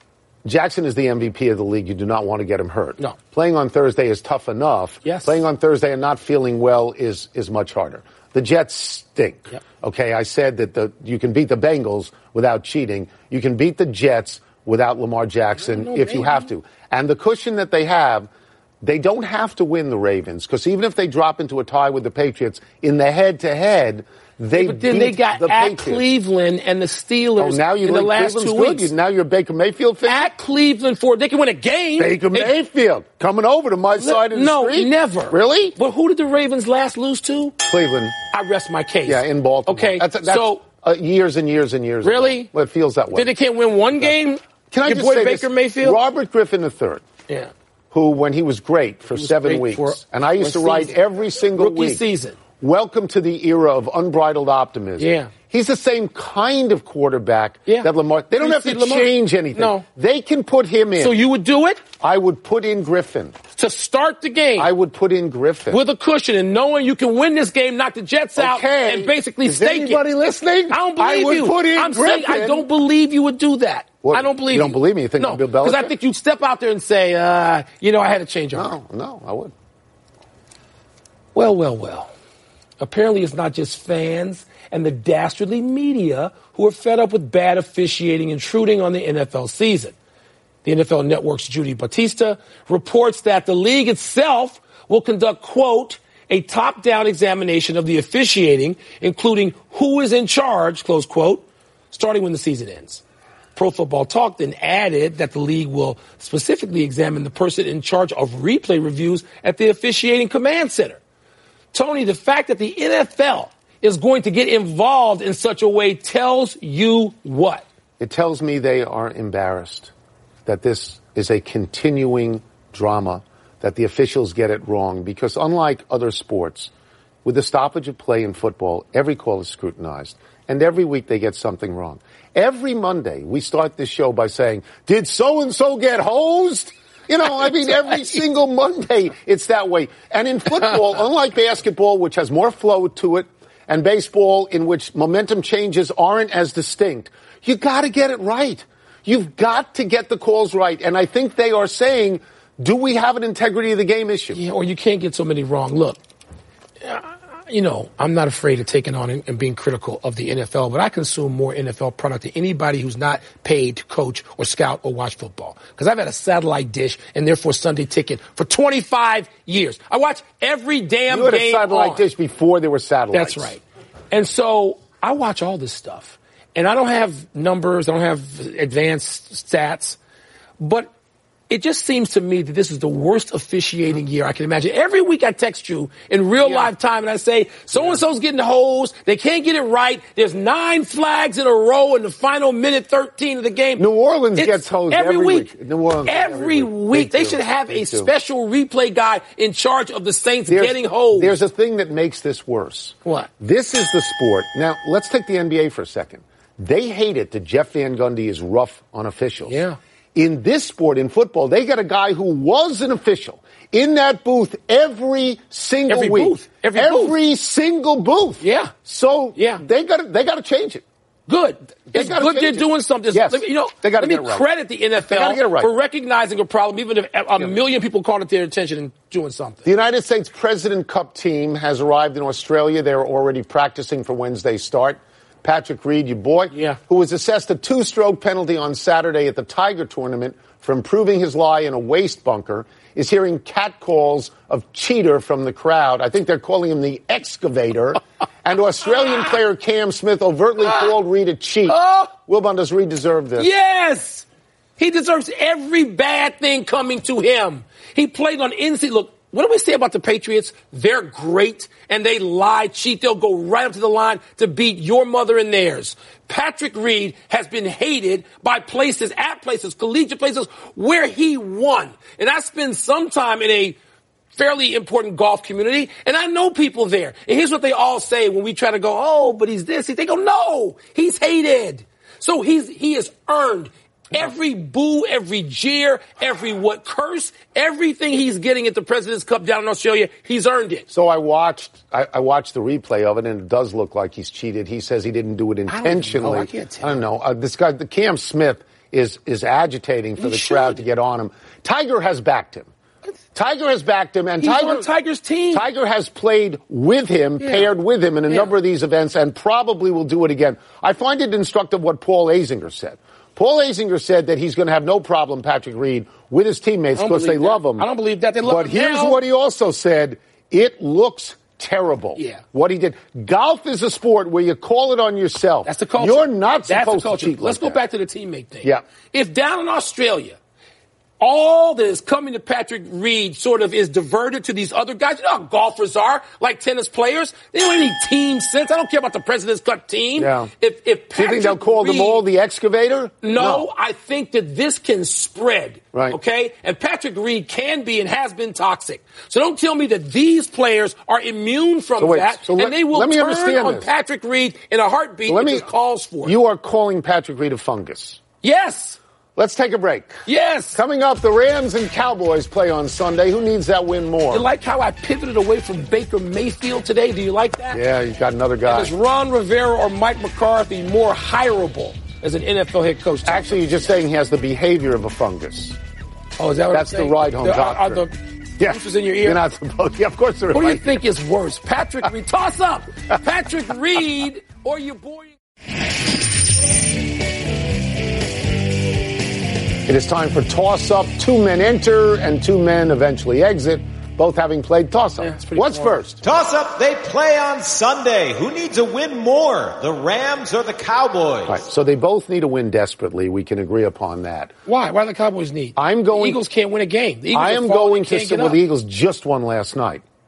Jackson is the MVP of the league. You do not want to get him hurt. No. Playing on Thursday is tough enough. Yes. Playing on Thursday and not feeling well is is much harder. The Jets stink. Yep. Okay, I said that the you can beat the Bengals without cheating. You can beat the Jets without Lamar Jackson know, if you maybe. have to. And the cushion that they have, they don't have to win the Ravens because even if they drop into a tie with the Patriots in the head to head, they But then beat they got the at Patriots. Cleveland and the Oh, Steelers now you in the like last Cleveland's two good. weeks. You- now you're a Baker Mayfield fan. at Cleveland for they can win a game. Baker They- Mayfield coming over to my side of the no, street. never. Really? But who did the Ravens last lose to? Cleveland. I rest my case. Yeah, in Baltimore. Okay, That's, that's so uh, years and years and years. Really? ago. Well, it feels that way. then they can't win one game. Can I Your just boy say Baker this? Mayfield? Robert Griffin III, yeah, who when he was great for was seven great weeks, for and I used to one write season. every single Rookie week. season. Welcome to the era of unbridled optimism. Yeah. He's the same kind of quarterback Yeah. that Lamar. They don't You have see to Lamar- change anything. No. They can put him in. So you would do it I would put in Griffin. to start the game I would put in Griffin. with a cushion and knowing you can win this game, knock the Jets out, Okay. and basically Is stake anybody it. listening? I don't believe I would you. put in I'm saying I Griffin. don't believe you would do that. What, I don't believe you you. don't believe me? You think no, I'm Bill Because I Belichick? think you'd step out there and say, uh, you know, I had a change of heart. No, no, I would. Well, well, well. Apparently, it's not just fans and the dastardly media who are fed up with bad officiating intruding on the NFL season. The NFL Network's Judy Batista reports that the league itself will conduct, quote, a top down examination of the officiating, including who is in charge, close quote, starting when the season ends. Pro Football Talk then added that the league will specifically examine the person in charge of replay reviews at the officiating command center. Tony, the fact that the NFL is going to get involved in such a way tells you what? It tells me they are embarrassed that this is a continuing drama, that the officials get it wrong, because unlike other sports, with the stoppage of play in football, every call is scrutinized, and every week they get something wrong. Every Monday, we start this show by saying, Did so and so get hosed? You know, I mean, every single Monday it's that way. And in football, unlike basketball, which has more flow to it, and baseball in which momentum changes aren't as distinct. You got to get it right. You've got to get the calls right. And I think they are saying, do we have an integrity of the game issue? Yeah, or you can't get so many wrong. Look, uh, you know, I'm not afraid of taking on and, and being critical of the NFL, but I consume more NFL product than anybody who's not paid to coach or scout or watch football. Because I've had a satellite dish and therefore Sunday ticket for 25 years. I watch every damn You had a game satellite on. dish before there were satellites. That's right. And so I watch all this stuff. And I don't have numbers, I don't have advanced stats, but it just seems to me that this is the worst officiating year I can imagine. Every week I text you in real live time and I say, so and so's getting the hose, they can't get it right, there's nine flags in a row in the final minute 13 of the game. New Orleans gets hosed every week. week. New Orleans gets every, every week. week. They, They do. should have They a do. special replay guy in charge of the Saints getting hosed. There's a thing that makes this worse. What? This is the sport. Now, let's take the NBA for a second. They hate it that Jeff Van Gundy is rough on officials. Yeah. In this sport, in football, they got a guy who was an official in that booth every single Every week. booth. Every single booth. Yeah. So Yeah. they got to they got to change it. Good. It's gotta good change they're it. doing something. Yes. Let me- You know, They gotta let me get it right. credit the NFL gotta get it right. for recognizing a problem, even if a a million people called it their attention and doing something. The United States President Cup team has arrived in Australia. They're already practicing for Wednesday's start. Patrick Reed, your boy, Yeah. who was assessed a two stroke penalty on Saturday at the Tiger tournament for improving his lie in a waste bunker, is hearing catcalls of cheater from the crowd. I think they're calling him the excavator. and Australian player Cam Smith overtly called Reed a cheat. Wilbon, does Reed deserve this? Yes! He deserves every bad thing coming to him. He played on NC. Look, what do we say about the Patriots? They're great and they lie, cheat. They'll go right up to the line to beat your mother and theirs. Patrick Reed has been hated by places, at places, collegiate places where he won. And I spend some time in a fairly important golf community, and I know people there. And here's what they all say when we try to go, oh, but he's this. They go, no, he's hated. So he's he has earned every boo, every jeer, every what curse, everything he's getting at the President's Cup down in Australia, he's earned it. So I watched I, I watched the replay of it, and it does look like he's cheated. He says he didn't do it even know. intentionally. I can't tell. I don't know. Uh, this guy, the Cam Smith, is is agitating for He the should. crowd to get on him. Tiger has backed him. Tiger has backed him, and He's Tiger on Tiger's team. Tiger has played with him, Yeah. paired with him in a Yeah. number of these events, and probably will do it again. I find it instructive what Paul Azinger said. Paul Azinger said that he's going to have no problem, Patrick Reed, with his teammates I don't because they believe that. love him. I don't believe that. They love but him here's now. what he also said it looks terrible. Yeah. What he did. Golf is a sport where you call it on yourself. That's the culture. You're That's not the supposed culture. to cheat. Let's like go that. back to the teammate thing. Yeah. If down in Australia, all that is coming to Patrick Reed sort of is diverted to these other guys. You know how golfers are, like tennis players. They don't have any team sense. I don't care about the President's Cup team. Yeah. If if Patrick Do you think they'll call Reed, them all the excavator? no, I think that this can spread. Right. Okay? And Patrick Reed can be and has been toxic. So don't tell me that these players are immune from So wait, that. so let- and they will let me turn understand on this. Patrick Reed in a heartbeat if Let me. it calls for it. You are calling Patrick Reed a fungus. yes. Let's take a break. Yes. Coming up, the Rams and Cowboys play on Sunday. Who needs that win more? You like how I pivoted away from Baker Mayfield today? Do you like that? yeah, you got another guy. Is Ron Rivera or Mike McCarthy more hireable as an NFL head coach? Actually, you're just saying he has the behavior of a fungus. oh, is that what That's I'm saying? the ride home Are- are doctrine. the Yeah. roosters in your ear? You're not supposed. Yeah, of course there Who do you is. think is worse, Patrick Reed? Toss up, Patrick Reed or your boy? It is time for toss up. Two men enter and two men eventually exit, both having played toss up. Yeah, it's pretty What's boring. first? Toss up, they play on Sunday. Who needs a win more? The Rams or the Cowboys? All right, so they both need a win desperately. We can agree upon that. Why? Why do the Cowboys need? I'm going- The Eagles can't win a game. The Eagles I are am falling. going They to can't say, get well, up. the Eagles just won last night.